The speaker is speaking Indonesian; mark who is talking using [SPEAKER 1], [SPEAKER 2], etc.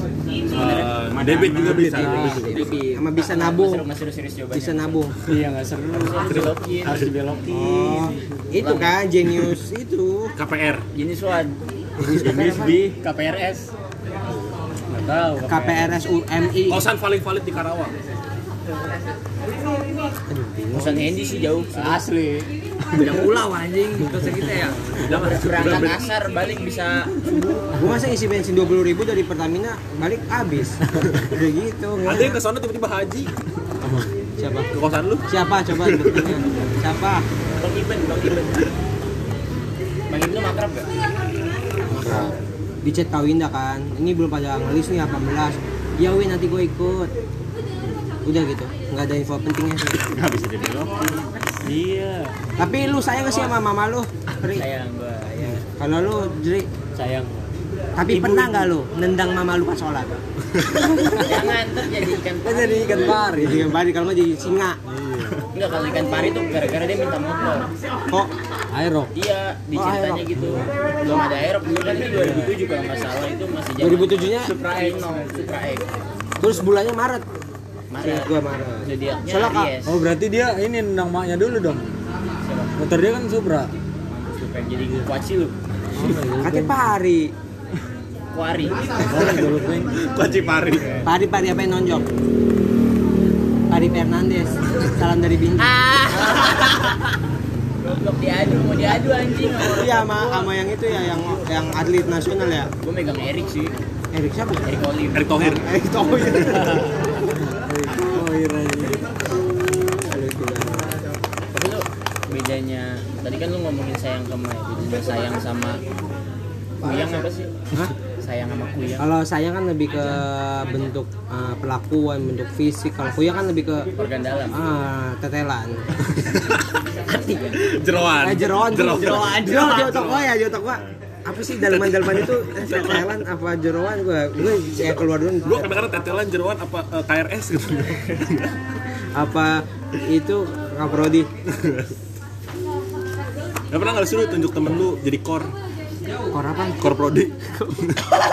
[SPEAKER 1] Eh, debit juga bisa.
[SPEAKER 2] iya.
[SPEAKER 1] iya.
[SPEAKER 2] Sama bisa nabung,
[SPEAKER 3] Seru masih serius jawabannya.
[SPEAKER 2] bisa nabung.
[SPEAKER 4] Iya, enggak seru.
[SPEAKER 3] Harus dibelokin.
[SPEAKER 1] Oh.
[SPEAKER 4] Harus dibelokin.
[SPEAKER 2] Oh, itu kan jenius itu.
[SPEAKER 1] KPR.
[SPEAKER 3] Jenis wad.
[SPEAKER 5] Bisbi.
[SPEAKER 3] KPRS nggak tahu
[SPEAKER 2] KPRS UMI
[SPEAKER 1] Kosan paling valid di Karawang.
[SPEAKER 3] Kosan Hendy sih jauh asli
[SPEAKER 6] Udah pulau anjing, terus kita ya.
[SPEAKER 1] Udah mas.
[SPEAKER 3] berangkat asar balik bisa
[SPEAKER 2] gue masa isi bensin 20.000 ribu dari Pertamina balik habis udah gitu
[SPEAKER 1] Ada yang kesana tiba-tiba haji
[SPEAKER 2] siapa
[SPEAKER 1] ke kosan lu.
[SPEAKER 2] siapa coba buktinya. siapa
[SPEAKER 3] Bang Iben Bang Iben Bang Iben lu makrab gak?
[SPEAKER 2] di chat Kawinda kan ini belum pada ngelis nih 18 ya Win nanti gue ikut udah gitu nggak ada info pentingnya
[SPEAKER 5] Nggak bisa dibelok.
[SPEAKER 3] iya
[SPEAKER 2] tapi lu sayang gak sih sama mama lu Ri?
[SPEAKER 3] sayang gua ya.
[SPEAKER 2] kalau lu Ri
[SPEAKER 3] sayang gua
[SPEAKER 2] tapi pernah nggak lu nendang mama lu pas sholat
[SPEAKER 3] jangan ntar jadi ikan
[SPEAKER 4] Kan jadi ikan pari. Hmm.
[SPEAKER 2] jadi kembali kalau nggak jadi singa
[SPEAKER 3] Enggak kalau ikan pari tuh gara-gara dia minta motor.
[SPEAKER 2] kok
[SPEAKER 4] Aero.
[SPEAKER 3] Iya, di ceritanya gitu. Belum ada Aerox dulu kan itu 2007 kalau nggak salah itu masih zaman
[SPEAKER 2] 2007-nya?
[SPEAKER 3] Supra X, Supra X.
[SPEAKER 2] terus bulannya Maret
[SPEAKER 3] Maret.
[SPEAKER 2] gue Maret
[SPEAKER 3] Zodiaknya
[SPEAKER 2] Soalnya Kak-
[SPEAKER 3] Aries.
[SPEAKER 4] Oh berarti dia ini nendang maknya dulu dong. Motor dia kan Supra.
[SPEAKER 3] Mampus lu pengen jadi gue kuaci lu.
[SPEAKER 2] katanya pari
[SPEAKER 3] Kuari.
[SPEAKER 1] Kunci pari.
[SPEAKER 2] pari pari apa yang nonjok pari Fernandes salam dari Bintang
[SPEAKER 3] Ah. Goblok diadu, mau diadu anjing.
[SPEAKER 2] iya sama sama yang itu ya yang yang atlet nasional ya
[SPEAKER 3] Gue megang Erik sih,
[SPEAKER 2] Erik siapa
[SPEAKER 3] Erik Olim.
[SPEAKER 1] Erick Thohir.
[SPEAKER 2] Erik Thohir
[SPEAKER 3] Tapi lu bedanya tadi kan lu ngomongin sayang ke Mai, bedanya sayang sama kuyang apa sih?
[SPEAKER 2] Hah?
[SPEAKER 3] Sayang sama kuyang.
[SPEAKER 2] kalau saya kan lebih ke bentuk eh, perlakuan bentuk fisik kalau Kuya kan lebih ke
[SPEAKER 3] organ dalam
[SPEAKER 2] ah, tetelan
[SPEAKER 1] Jeroan.
[SPEAKER 2] eh jeroan jeroan jeroan
[SPEAKER 1] Jeroan.
[SPEAKER 2] jeroan jeroan gua ya jeroan gua apa sih dalaman dalaman itu eh, tetelan apa jeroan gua gua ya keluar
[SPEAKER 1] Gue
[SPEAKER 2] dulu
[SPEAKER 1] kadang-kadang tetelan jeroan apa eh, KRS gitu.
[SPEAKER 2] apa itu kaprodi
[SPEAKER 1] Ya pernah nggak sih lu tunjuk temen lu jadi kor,
[SPEAKER 2] kor apa
[SPEAKER 1] kor prodi?